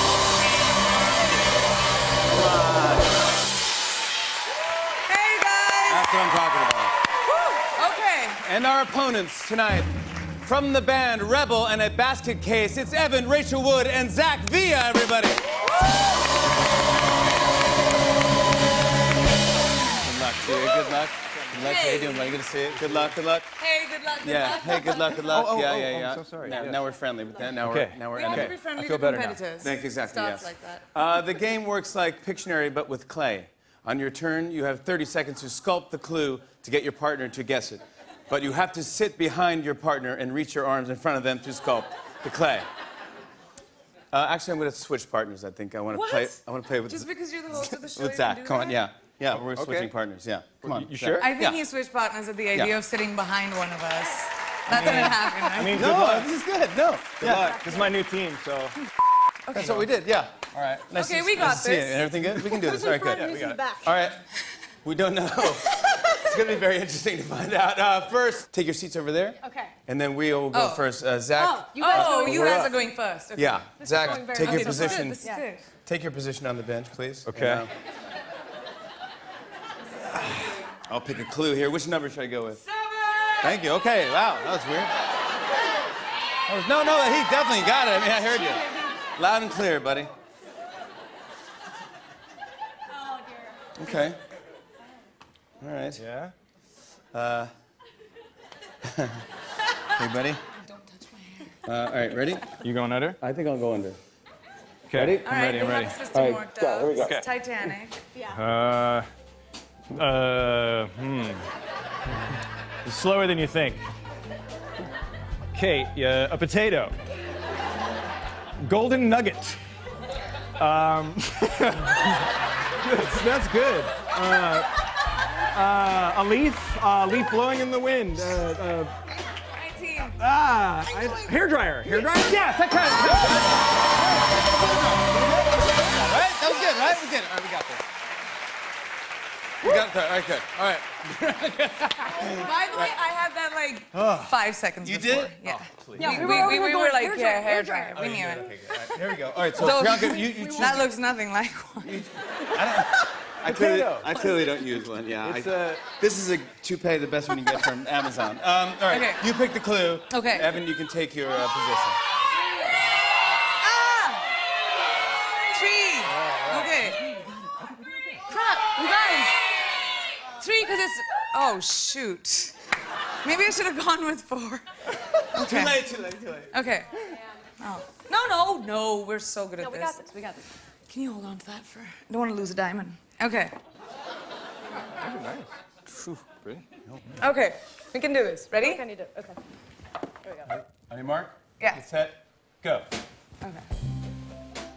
Hey guys! That's what I'm talking about. Woo! Okay. And our opponents tonight, from the band Rebel and a Basket Case, it's Evan, Rachel Wood, and Zach Villa, everybody. Good luck, dude. Good luck. Good luck. How you doing, buddy? Good to see you. Good luck. Good luck. Hey, good luck. Good Yeah. Luck. Hey, good luck. Good luck. Oh, oh, yeah, oh, yeah, oh, I'm yeah. so sorry. Now, Yes. now we're friendly, but then now Okay. we're now we're We don't have to enemies. be friendly I to feel better now. competitors. Thank you, exactly. Starts yes. like that. Uh, the game works like Pictionary, but with clay. On your turn, you have 30 seconds to sculpt the clue to get your partner to guess it. But you have to sit behind your partner and reach your arms in front of them to sculpt the clay. Uh, actually, I'm going to switch partners. I think I want to What? play. I want to play with Just because you're the host of the show. you with can Zach. do Come on, that? yeah, yeah. We're okay. switching partners. Yeah, come on. you Zach. sure? I think Yeah. he switched partners at the idea Yeah. of sitting behind one of us. That didn't happen, right? No, this is good. No, yeah. This is my new team, so. that's what we did. Yeah. All right. Nice Okay, to, we nice got to see you. this. Everything good? We can do this. All right, good. Who's in the back? All right. We don't know. it's going to be very interesting to find out. Uh, first, take your seats over there. Okay. And then we'll go Oh. first. Uh, Zach. Oh, you guys oh, are you going guys first. are going first. Okay. yeah. This is going Zach, very take well your so This is position. good. This is Yeah. good. Take your position on the bench, please. Okay. And, uh, I'll pick a clue here. Which number should I go with? Seven! Thank you. Okay. Wow. That was weird. That was- no, no. He definitely got it. I mean, I heard you. Loud and clear, buddy. Oh dear. Okay. All right. Uh, Yeah? Hey, buddy. Uh, all right, ready? You going under? I think I'll go under. Okay. Ready? All I'm ready, right, I'm we ready. have the system All right, worked go, out. here we go. It's Titanic. Yeah. Uh, uh, hmm. It's slower than you think. Kate, yeah, a potato. Golden nugget. Um, that's, that's good. Uh, uh, a leaf, uh, leaf blowing in the wind. Uh, uh, My team. Ah, I, hair dryer. Hair dryer. Yes, that kind of. All right, that was good, right? We did it. All right, we got this. We got that. All right, good. All right. By the way, I had that like five seconds Ah. You before. did? Oh, Yeah. Yeah, We, we, we, we were like, yeah, hair hairdryer. We knew it. Okay, good. All right, here we go. All right, so So- Priyanka, you, you choose. That looks nothing like one. I clearly, I clearly don't use one, yeah. I- this is a toupee, the best one you get from Amazon. Um, all right, Okay. you pick the clue. Okay. Evan, you can take your uh, position. Ah! Three. Oh, Okay. Crap, you guys. Three, because it's. Oh, shoot. Maybe I should have gone with four. Okay. too late, too late. Okay. Oh. No, no, no, we're so good at No, we this. got this. We got this. Can you hold on to that for. I don't want to lose a diamond. Okay. Okay, we can do this. Ready? I need to. Okay. On your mark? Yeah. Get set, go. Okay.